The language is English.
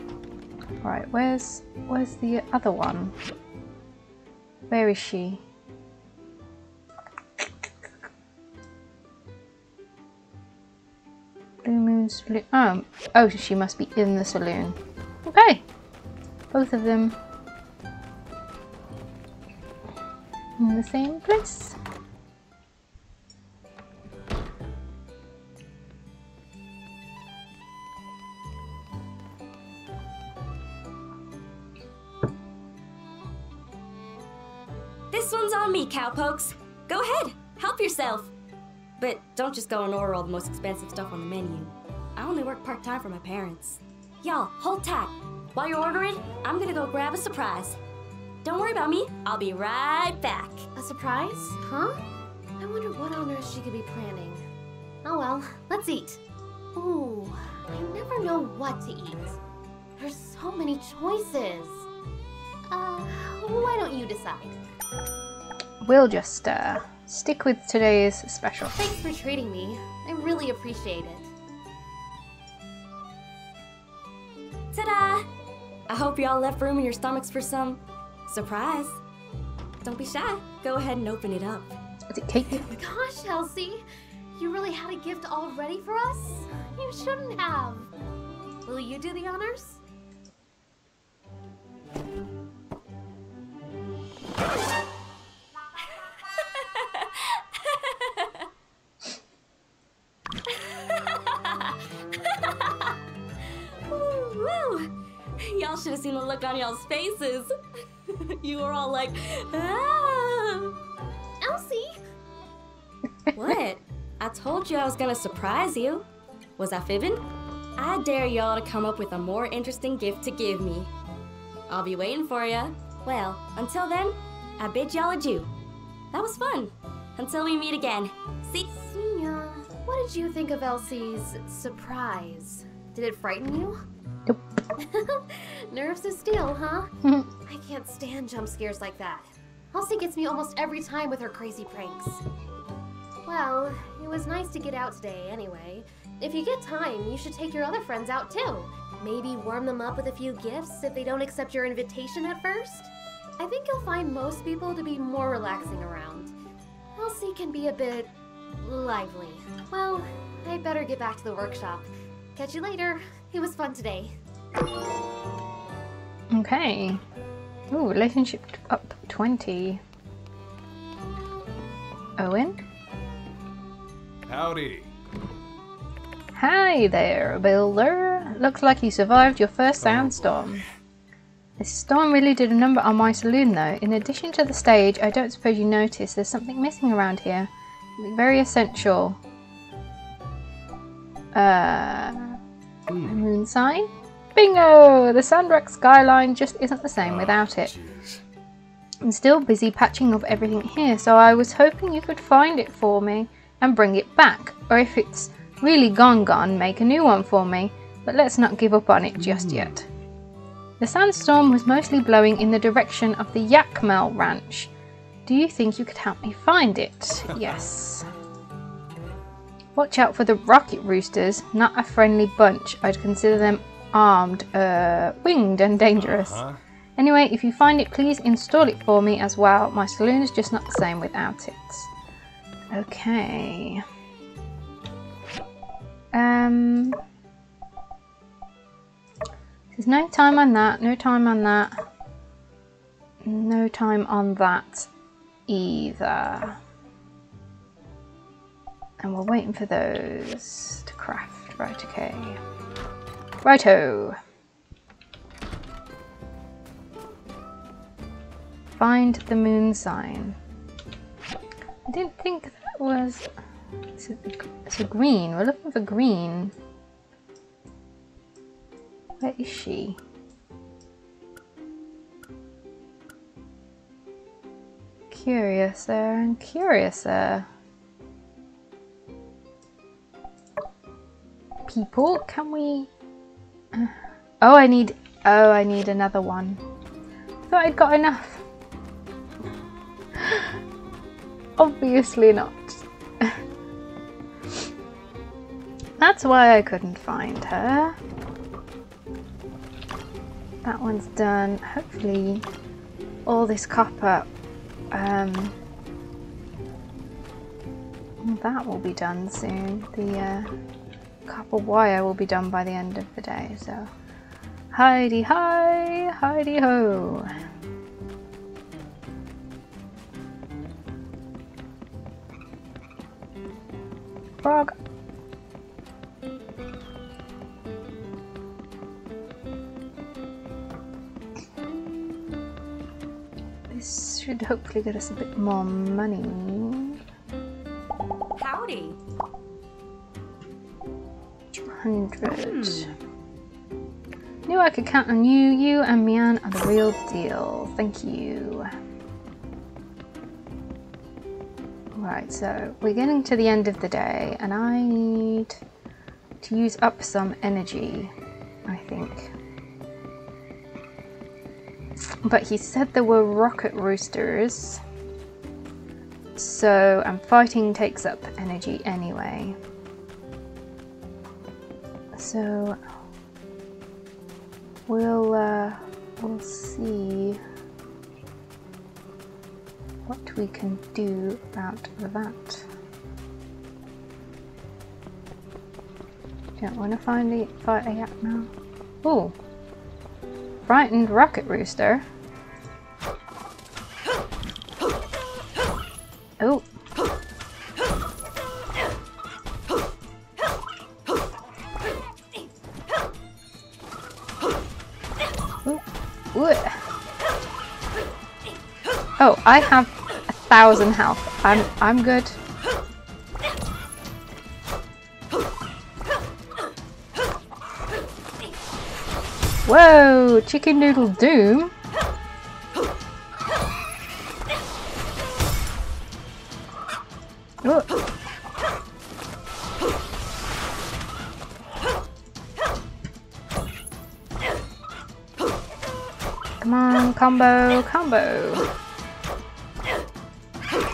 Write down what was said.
Right, where's where's the other one? Where is she? Blue Moon Saloon. Oh, oh, she must be in the saloon. Okay, both of them in the same place. This one's on me, cowpokes. Go ahead, help yourself. But don't just go and order all the most expensive stuff on the menu. I only work part time for my parents. Y'all, hold tight. While you're ordering, I'm gonna go grab a surprise. Don't worry about me, I'll be right back. A surprise? Huh? I wonder what on earth she could be planning. Oh well, let's eat. Ooh, I never know what to eat. There's so many choices. Uh, why don't you decide? We'll just uh, stick with today's special. Thanks for treating me. I really appreciate it. Ta-da! I hope y'all left room in your stomachs for some surprise. Don't be shy. Go ahead and open it up. Is it cake? Oh gosh, Elsie, you really had a gift all ready for us? You shouldn't have. Will you do the honors? Woo, woo. Y'all should have seen the look on y'all's faces. you were all like, ah. Elsie! What? I told you I was gonna surprise you. Was I fibbing? I dare y'all to come up with a more interesting gift to give me. I'll be waiting for ya. Well, until then, I bid y'all adieu. That was fun. Until we meet again. See? Sonia, what did you think of Elsie's surprise? Did it frighten you? Nerves of steel, huh? I can't stand jump scares like that. Elsie gets me almost every time with her crazy pranks. Well, it was nice to get out today anyway. If you get time, you should take your other friends out too. Maybe warm them up with a few gifts if they don't accept your invitation at first. I think you'll find most people to be more relaxing around. Elsie can be a bit lively. Well, I better get back to the workshop. Catch you later. It was fun today. Okay. Ooh, relationship up 20. Owen? Howdy. Hi there, builder. Looks like you survived your first sandstorm. This storm really did a number on my saloon though. In addition to the stage, I don't suppose you noticed there's something missing around here. Something very essential. Uh, a moon sign? Bingo! The Sandrock skyline just isn't the same without it. I'm still busy patching up everything here, so I was hoping you could find it for me and bring it back. Or if it's really gone gone, make a new one for me. But let's not give up on it just hmm. yet. The sandstorm was mostly blowing in the direction of the Yakmel Ranch. Do you think you could help me find it? yes. Watch out for the rocket roosters, not a friendly bunch. I'd consider them armed, uh, winged and dangerous. Uh-huh. Anyway, if you find it, please install it for me as well. My saloon is just not the same without it. Okay. Um. There's no time on that, no time on that. No time on that either. And we're waiting for those to craft. Right, okay. Righto. Find the moon sign. I didn't think that was... So, a green, we're looking for green. Where is she? Curious there and curious there. People, can we Oh, I need... Oh, I need another one. Thought I'd got enough. Obviously not. That's why I couldn't find her. That one's done. Hopefully all this copper um, that will be done soon. The uh, copper wire will be done by the end of the day, so Heidi hi, Heidi ho. Frog. This should hopefully get us a bit more money. 100. Knew hmm. I could count on you. You and Mian are the real deal. Thank you. Right, so we're getting to the end of the day, and I need to use up some energy, I think. But he said there were rocket roosters, so and fighting takes up energy anyway. So we'll uh, we'll see what we can do about that. Don't want to find the fight a yak now. Oh, frightened rocket rooster. Oh. I have a thousand health. I'm I'm good. Whoa, chicken noodle doom. Oh. Come on, combo, combo.